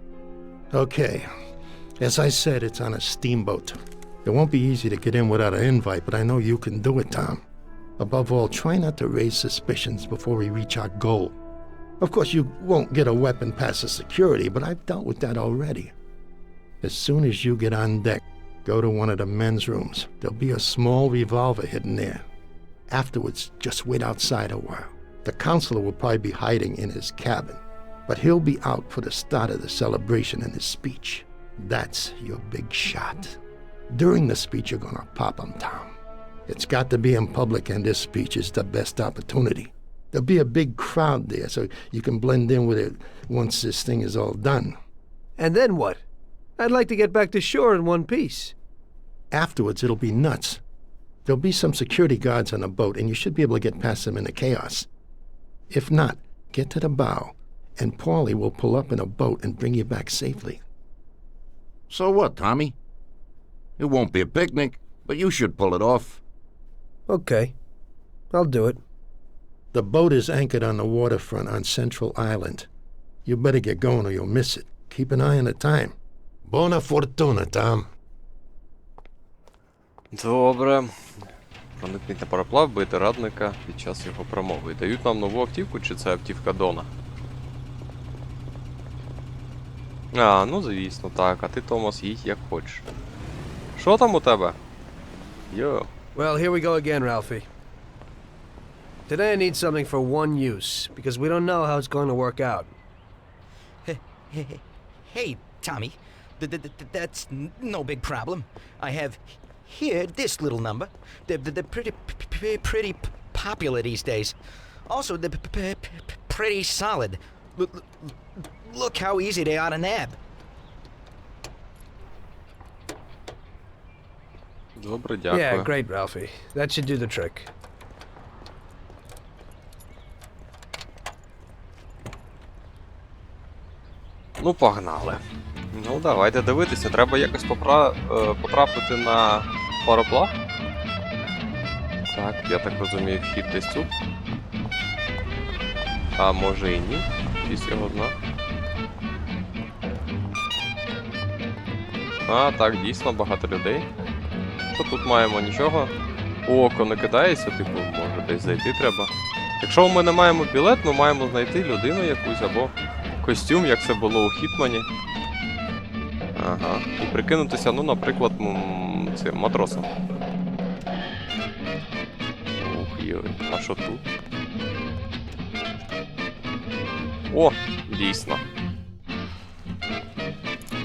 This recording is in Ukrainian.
Okay. As I said, it's on a steamboat. It won't be easy to get in without an invite, but I know you can do it, Tom. Above all, try not to raise suspicions before we reach our goal. Of course, you won't get a weapon past the security, but I've dealt with that already. As soon as you get on deck, go to one of the men's rooms. There'll be a small revolver hidden there. Afterwards, just wait outside a while. The counselor will probably be hiding in his cabin, but he'll be out for the start of the celebration and his speech. That's your big shot. During the speech, you're gonna pop him, Tom. It's got to be in public, and this speech is the best opportunity. There'll be a big crowd there, so you can blend in with it once this thing is all done. And then what? I'd like to get back to shore in one piece. Afterwards, it'll be nuts. There'll be some security guards on the boat, and you should be able to get past them in the chaos. If not, get to the bow, and Paulie will pull up in a boat and bring you back safely. So what, Tommy? It won't be a picnic, but you should pull it off. Okay. I'll do it. The boat is anchored on the waterfront on Central Island. You better get going or you'll miss it. Keep an eye on the time. Buona fortuna, Tom. Добре. Проникніть на пароплав, бити радника під час його промови. Дають нам нову автівку, чи це автівка Дона? А, ну звісно, так. А ти, Томас, їдь як хочеш. Що там у тебе? Йо. Well, here we go again, Ralphie. Today I need something for one use, because we don't know how it's going to work out. Hey, Tommy. Th- th- th- that's no big problem. I have Here, this little number. They're, they're pretty, pretty popular these days. Also, they're pretty solid. Look, look how easy they are to nab. Yeah, great, Ralphie. That should do the trick. Ну, погнали. Ну, давайте дивитися. Треба якось попра... е, потрапити на пароплав. Так, я так розумію, вхід десь тут. А може і ні. Піс його дна. А, так, дійсно багато людей. Що тут маємо? Нічого. Око не кидається, типу, може десь зайти треба. Якщо ми не маємо білет, ми маємо знайти людину якусь або костюм, як це було у Хітмані. Ага. І прикинутися, ну, наприклад, цим матросом. Ух, йой, а що тут? О, дійсно.